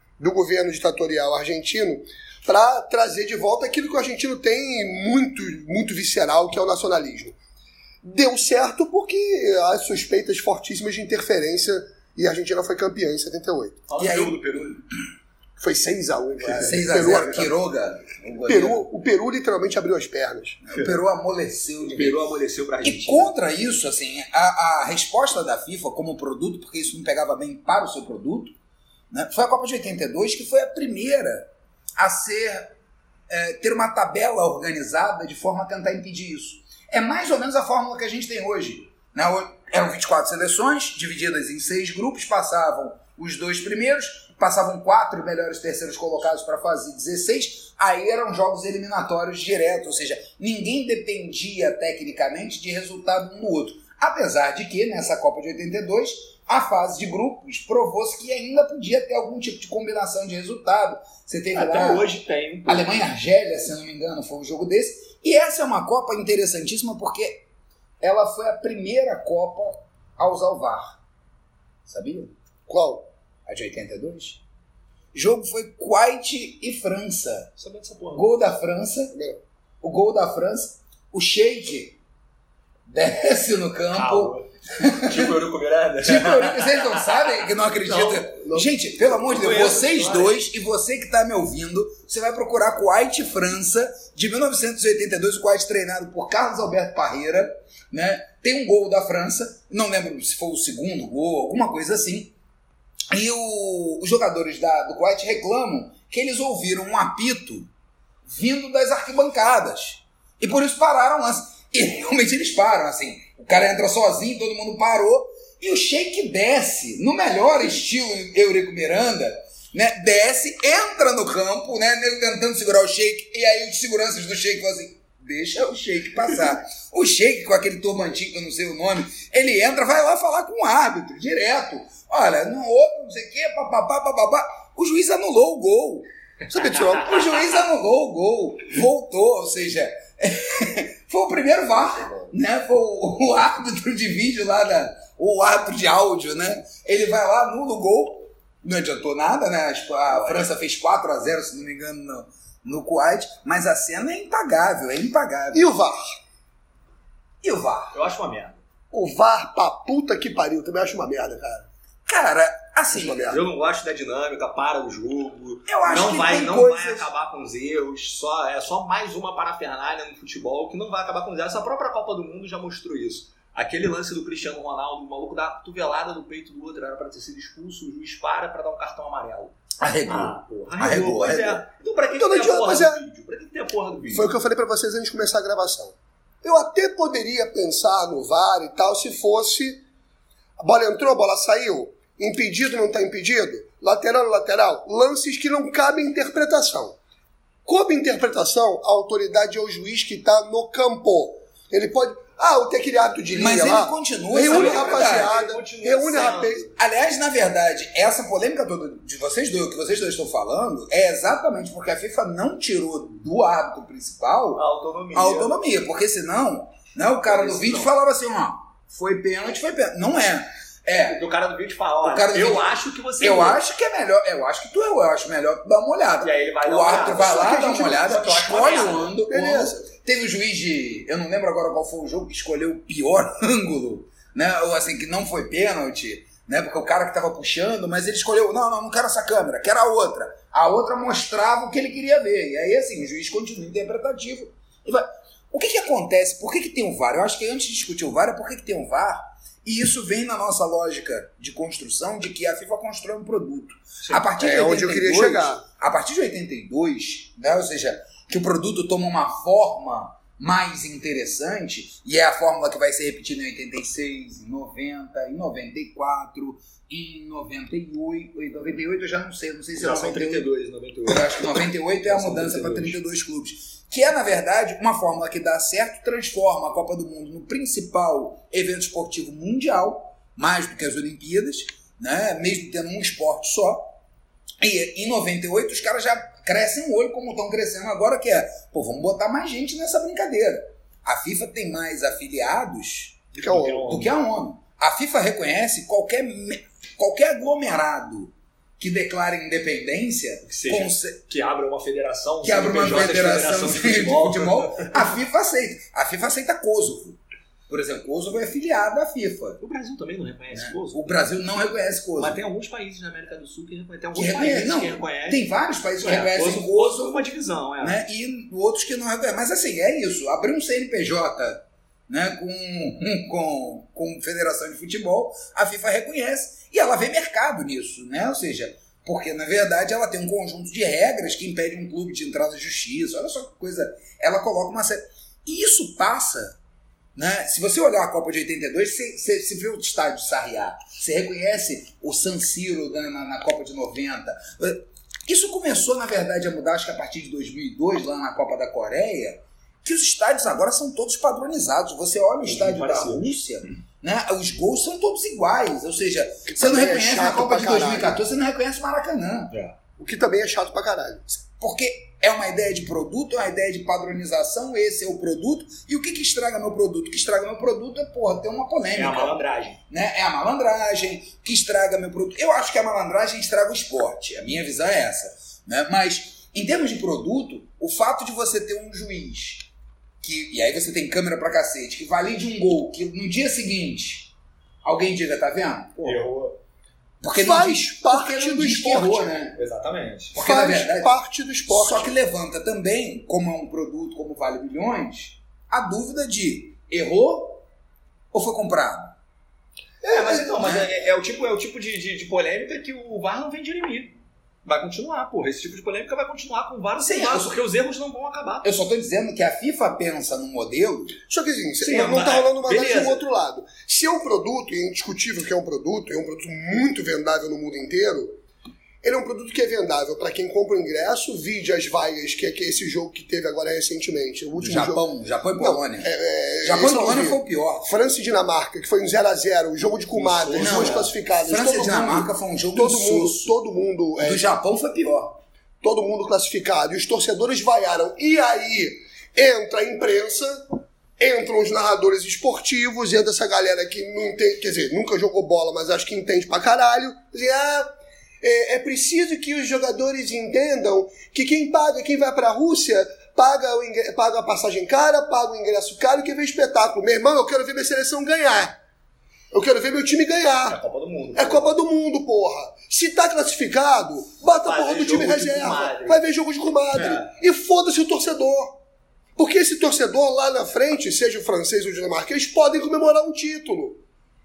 do governo ditatorial argentino para trazer de volta aquilo que o argentino tem muito muito visceral, que é o nacionalismo. Deu certo porque há suspeitas fortíssimas de interferência e a Argentina foi campeã em 78. Fala E do aí- jogo do Peru. Foi 6 a 1 Peru 6x0, arca- Quiroga. O o Um goleiro. Peru, o Peru literalmente abriu as pernas. O Peru amoleceu de O Peru amoleceu pra E Argentina. contra isso, assim, a, a resposta da FIFA como produto, porque isso não pegava bem para o seu produto, né, foi a Copa de 82, que foi a primeira a ser é, ter uma tabela organizada de forma a tentar impedir isso. É mais ou menos a fórmula que a gente tem hoje. né? Ho- Eram 24 seleções, divididas em seis grupos, passavam os dois primeiros, passavam quatro melhores terceiros colocados para a fase 16, aí eram jogos eliminatórios direto, ou seja, ninguém dependia tecnicamente de resultado um do outro. Apesar de que, nessa Copa de 82, a fase de grupos provou-se que ainda podia ter algum tipo de combinação de resultado. Você teve Até lá hoje tem. Alemanha e Argélia, se eu não me engano, foi um jogo desse. E essa é uma Copa interessantíssima porque ela foi a primeira Copa a usar o VAR. Sabia? Qual? A de 82. Jogo foi Kuwait e França. Sabe dessa porra? Gol da França. O gol da França. O Sheik desce no campo. Calma. Tipo Eurico Miranda. Tipo, eu- vocês não sabem que não acreditam. não. Gente, pelo amor de Eu Deus, conheço vocês a história. dois e você que tá me ouvindo, você vai procurar Kuwait França de 1982, o Kuwait treinado por Carlos Alberto Parreira, né? Tem um gol da França, não lembro se foi o segundo gol, alguma coisa assim. E o- os jogadores da- do Kuwait reclamam que eles ouviram um apito vindo das arquibancadas. E por isso pararam o lance. E realmente eles param, assim. O cara entra sozinho, todo mundo parou. E o Sheik desce, no melhor estilo Eurico Miranda, né? Desce, entra no campo, né? Nego tentando segurar o Sheik. E aí os seguranças do Sheik falam assim, deixa o Sheik passar. o Sheik, com aquele turbantinho que eu não sei o nome, ele entra, vai lá falar com o árbitro, direto. Olha, não houve, não sei o quê, papapá, papapá. O juiz anulou o gol. Sabe disso? não? O juiz anulou o gol, voltou, ou seja, foi o primeiro VAR, né? Foi o, o árbitro de vídeo lá, da, ou o árbitro de áudio, né? Ele vai lá, anula o gol, não adiantou nada, né? As- A, França fez 4 a 0 se não me engano, no, no Kuwait, mas a cena é impagável, é impagável. E o VAR? E o VAR? Eu acho uma merda. O VAR pra puta que pariu. Também acho uma merda, cara. Cara, Acho assim, uma merda. Eu não gosto da dinâmica, para o jogo. eu acho não que vai, tem não coisas... vai acabar com os erros. Só, é só mais uma parafernália no futebol que não vai acabar com os erros. Essa própria Copa do Mundo já mostrou isso. Aquele lance do Cristiano Ronaldo, o maluco dá a cotovelada no peito do outro, era pra ter sido expulso, o juiz para pra dar um cartão amarelo. Ah, Arregou. porra. Ah, Arregou, pois arregou. é. Então pra que, Então que não tem a adianta, porra mas do é- vídeo? Pra que, que tem a porra do vídeo? Foi o que eu falei pra vocês antes de começar a gravação. Eu até poderia pensar no VAR e tal se fosse. A bola entrou, a bola saiu. Impedido, não tá impedido. Lateral, lateral. Lances que não cabem interpretação. Como interpretação, a autoridade é o juiz que tá no campo. Ele pode. Ah, tem aquele hábito de linha Mas ele lá. continua Reúne a sendo rapaziada, Continua reúne a sendo. rapaziada. Aliás, na verdade, essa polêmica toda de vocês dois, o que vocês dois estão falando, é exatamente porque a FIFA não tirou do árbitro principal A autonomia. a autonomia, porque senão, né, o cara do Isso vídeo não. falava assim, ó, foi pênalti, foi pênalti. Não é. É, Porque o cara do vídeo fala, O olha, cara do eu vídeo- acho que você... eu errou. acho que é melhor, eu acho que tu errou, eu acho melhor tu dar uma E olhada. aí ele vai dar O árbitro vai Só lá, que a dá gente- uma olhada, só que eu acho uma escolhe o merda. ângulo. Beleza. Teve o juiz de. Eu não lembro agora qual foi o jogo que escolheu o pior ângulo, né? Ou assim, que não foi pênalti, né? Porque o cara que tava puxando, mas ele escolheu, não, não, não quero essa câmera, quero a outra. A outra mostrava o que ele queria ver. E aí, assim, o juiz continua interpretativo. E vai- O que que acontece? Por que que tem o VAR? Eu acho que antes de discutir o VAR, é por que que tem o VAR? E isso vem na nossa lógica de construção de que a FIFA constrói um produto. Sim. A partir de É onde eu queria 82, chegar. A partir de 82, né, ou seja, que o produto toma uma forma mais interessante, e é a fórmula que vai ser repetida em 86, em 90, em 94, em 98. Em 98 eu já não sei, não sei se é Já são 98. 32, 98. Eu acho que 98 é a São mudança para 32. 32 clubes. Que é, na verdade, uma fórmula que dá certo, transforma a Copa do Mundo no principal evento esportivo mundial, mais do que as Olimpíadas, né? mesmo tendo um esporte só. E em 98 os caras já crescem o olho como estão crescendo agora, que é, pô, vamos botar mais gente nessa brincadeira. A FIFA tem mais afiliados Que é o- um do que a ONU. A FIFA reconhece qualquer, me- qualquer aglomerado que declare independência Que seja- conse- que abra uma federação. que abre uma CNPJ, federação Então, é de futebol, né? futebol. a FIFA aceita. A FIFA aceita Kosovo. Por exemplo, Kosovo é filiado à FIFA. O Brasil também não reconhece Kosovo. O Brasil não reconhece Mas Kosovo. tem alguns países na América do Sul que reconhecem. Tem Que alguns reconhece, países não, que reconhecem. Tem vários países que É, reconhecem Kosovo- Kosovo é Kosovo, uma divisão, é. né? E outros que não reconhecem. Mas assim, é isso. Abrir um CNPJ né, com, com, com federação de futebol, a FIFA reconhece. E ela vê mercado nisso, né? Ou seja, porque na verdade ela tem um conjunto de regras que impede um clube de entrar na justiça. Olha só que coisa. Ela coloca uma série. E isso passa. Né? Se você olhar a Copa de 82, você, você, você vê o estádio Sarriá, você reconhece o San Siro né, na, na- na Copa de 90. Isso começou, na verdade, a mudar, acho que a partir de 2002, lá na Copa da Coreia, que os estádios agora são todos padronizados. Você olha o Sim, estádio da pareceu. Rússia, Né? Os gols são todos iguais. Ou seja, você não também é reconhece a chato Copa pra de caralho. 2014, você não reconhece o Maracanã. O que também é chato pra caralho. Porque é uma ideia de produto, é uma ideia de padronização, esse é o produto. E o que, que estraga meu produto? O que estraga meu produto é, porra, ter uma polêmica. É a malandragem. né? É a malandragem que estraga meu produto. Eu acho que a malandragem estraga o esporte. A minha visão é essa. né? Mas, em termos de produto, o fato de você ter um juiz, que, e aí você tem câmera pra cacete, que valide um gol, que no dia seguinte alguém diga, tá vendo? Pô, Errou. Porque não Faz diz- parte porque não do diz que esporte. errou, né? Exatamente. Porque, na Faz verdade, parte do esporte. Só que levanta também, como é um produto, como vale bilhões, a dúvida de errou ou foi comprado? É, mas então, mas é, é o tipo, é o tipo de, de- de polêmica que o VAR não vem dirimir. Vai continuar, porra. Esse tipo de polêmica vai continuar com vários Sim, VAR, eu- porque os erros não vão acabar. Eu só tô dizendo que a FIFA pensa num modelo Só que assim, Sim, não, não tá mas- rolando uma análise beleza. do outro lado. Se é um produto, e é indiscutível que é um produto, é um produto muito vendável no mundo inteiro, ele é um produto que é vendável para quem compra o ingresso, vide as vaias, que é que é esse jogo que teve agora recentemente, o do último jogo. Japão, Japão e Não, Polônia. É, é, Japão e esse que eu Polônia vi. foi o pior. França e Dinamarca, que foi um 0x0, o jogo de comadas, Não, duas é. classificadas. França todo e Dinamarca foi um jogo Mundo, todo mundo, insosso. todo mundo, é, Do Japão foi pior. todo mundo classificado, e os torcedores vaiaram. E aí entra a imprensa, entram os narradores esportivos, entra essa galera que não entende, quer dizer, nunca jogou bola, mas acho que entende pra caralho. Dizem, ah, é, é preciso que os jogadores entendam que quem paga, quem vai pra Rússia, paga, o ingre- paga a passagem cara, paga o ingresso caro e quer ver espetáculo. Meu irmão, eu quero ver minha seleção ganhar. Eu quero ver meu time ganhar. É a Copa do Mundo. É Copa do Mundo, porra. Se tá classificado, bota a Vai porra ver do jogo time de É. reserva. comadre. Vai ver jogo de comadre. E foda-se o torcedor. Porque esse torcor lá na frente, seja o francês ou o dinamarquês, podem comemorar um título.